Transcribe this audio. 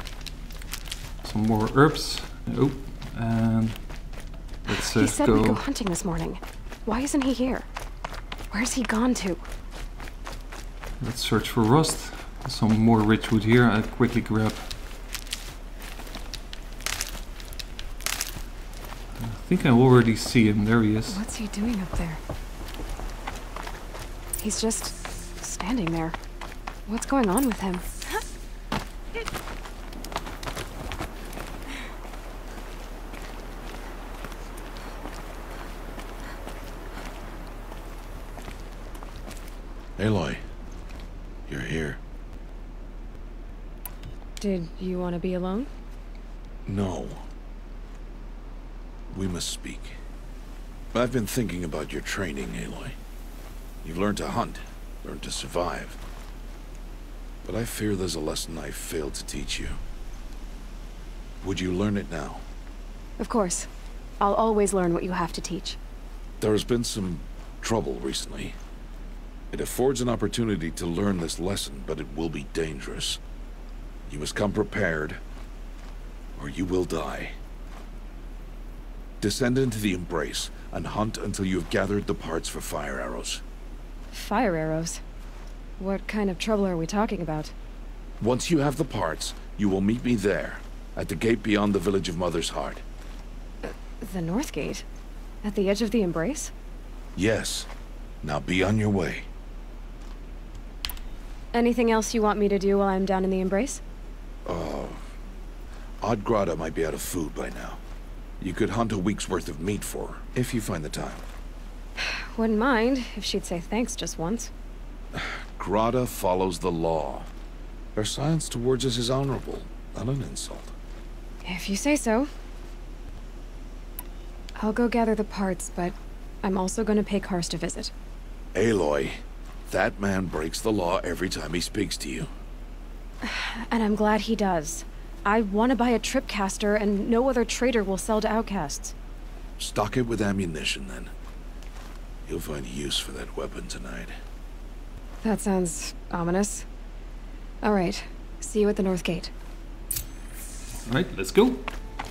Some more herbs. Oh, and let's uh, he said go. we'd go hunting this morning. Why isn't he here? Where's he gone to? Let's search for Rost. Some more ridgewood here. I'll quickly grab. I think I already see him. There he is. What's he doing up there? He's just standing there. What's going on with him? Aloy, you're here. Did you want to be alone? No. We must speak. I've been thinking about your training, Aloy. You've learned to hunt, learned to survive. But I fear there's a lesson I failed to teach you. Would you learn it now? Of course. I'll always learn what you have to teach. There has been some trouble recently. It affords an opportunity to learn this lesson, but it will be dangerous. You must come prepared, or you will die. Descend into the Embrace, and hunt until you have gathered the parts for fire arrows. Fire arrows? What kind of trouble are we talking about? Once you have the parts, you will meet me there, at the gate beyond the village of Mother's Heart. Uh, the North Gate? At the edge of the Embrace? Yes. Now be on your way. Anything else you want me to do while I'm down in the Embrace? Oh. Odd Grata might be out of food by now. You could hunt a week's worth of meat for her, if you find the time. Wouldn't mind if she'd say thanks just once. Grata follows the law. Her silence towards us is honorable, not an insult. If you say so. I'll go gather the parts, but I'm also going to pay Karst a visit. Aloy, that man breaks the law every time he speaks to you. And I'm glad he does. I want to buy a tripcaster, and no other trader will sell to outcasts. Stock it with ammunition, then. You'll find use for that weapon tonight. That sounds ominous. All right. See you at the North Gate. All right, let's go.